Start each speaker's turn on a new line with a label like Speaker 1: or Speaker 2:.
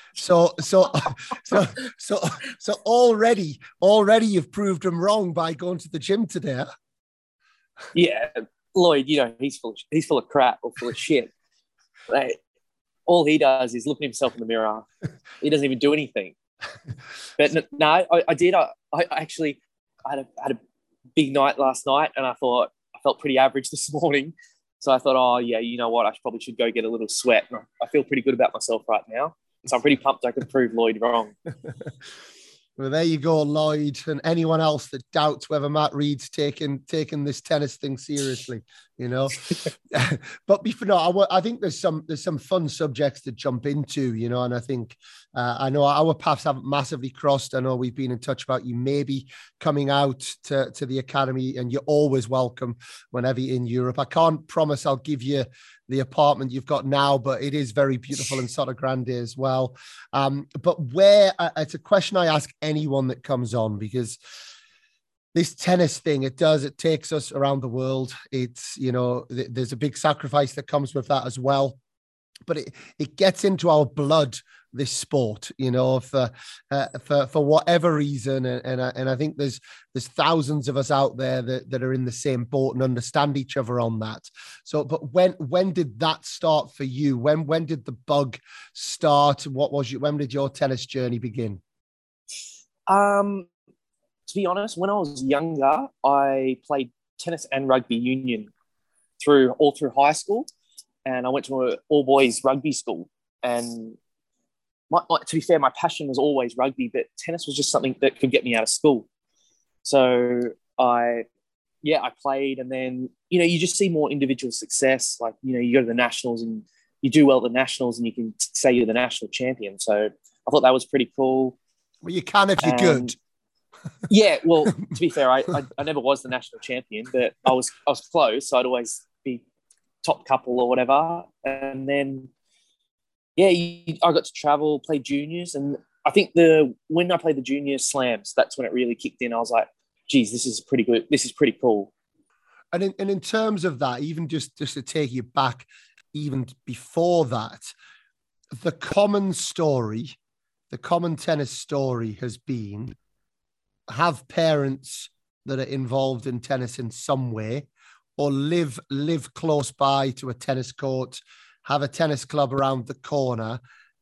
Speaker 1: So so so so so already already you've proved him wrong by going to the gym today.
Speaker 2: Yeah, Lloyd, you know he's full of, he's full of crap or full of shit. Like, all he does is look at himself in the mirror. He doesn't even do anything. But no, I, I, did. I, I actually I had a, had a big night last night, and I thought I felt pretty average this morning. So I thought, oh yeah, you know what? I probably should go get a little sweat. I feel pretty good about myself right now. So I'm pretty pumped I could prove Lloyd wrong.
Speaker 1: Well, there you go, Lloyd, and anyone else that doubts whether Matt Reid's taking taking this tennis thing seriously, you know. but before no, I, I think there's some there's some fun subjects to jump into, you know, and I think uh, I know our paths haven't massively crossed. I know we've been in touch about you maybe coming out to, to the academy, and you're always welcome whenever you're in Europe. I can't promise I'll give you the apartment you've got now, but it is very beautiful in Sotogrande as well. Um, but where uh, it's a question I ask anyone that comes on because this tennis thing it does it takes us around the world. It's you know th- there's a big sacrifice that comes with that as well. But it, it gets into our blood this sport you know for uh, for for whatever reason. And and I, and I think there's there's thousands of us out there that, that are in the same boat and understand each other on that. So but when when did that start for you? When when did the bug start? What was you when did your tennis journey begin?
Speaker 2: Um to be honest when i was younger i played tennis and rugby union through all through high school and i went to an all boys rugby school and my, my, to be fair, my passion was always rugby, but tennis was just something that could get me out of school. So I, yeah, I played, and then you know you just see more individual success. Like you know you go to the nationals and you do well at the nationals, and you can say you're the national champion. So I thought that was pretty cool.
Speaker 1: Well, you can if you're good.
Speaker 2: Yeah, well, to be fair, I, I, I never was the national champion, but I was I was close. So I'd always be top couple or whatever, and then yeah, I got to travel, play juniors, and I think the when I played the junior slams, that's when it really kicked in. I was like, geez, this is pretty good. This is pretty cool.
Speaker 1: And in, and in terms of that, even just just to take you back, even before that, the common story, the common tennis story has been have parents that are involved in tennis in some way or live live close by to a tennis court have a tennis club around the corner.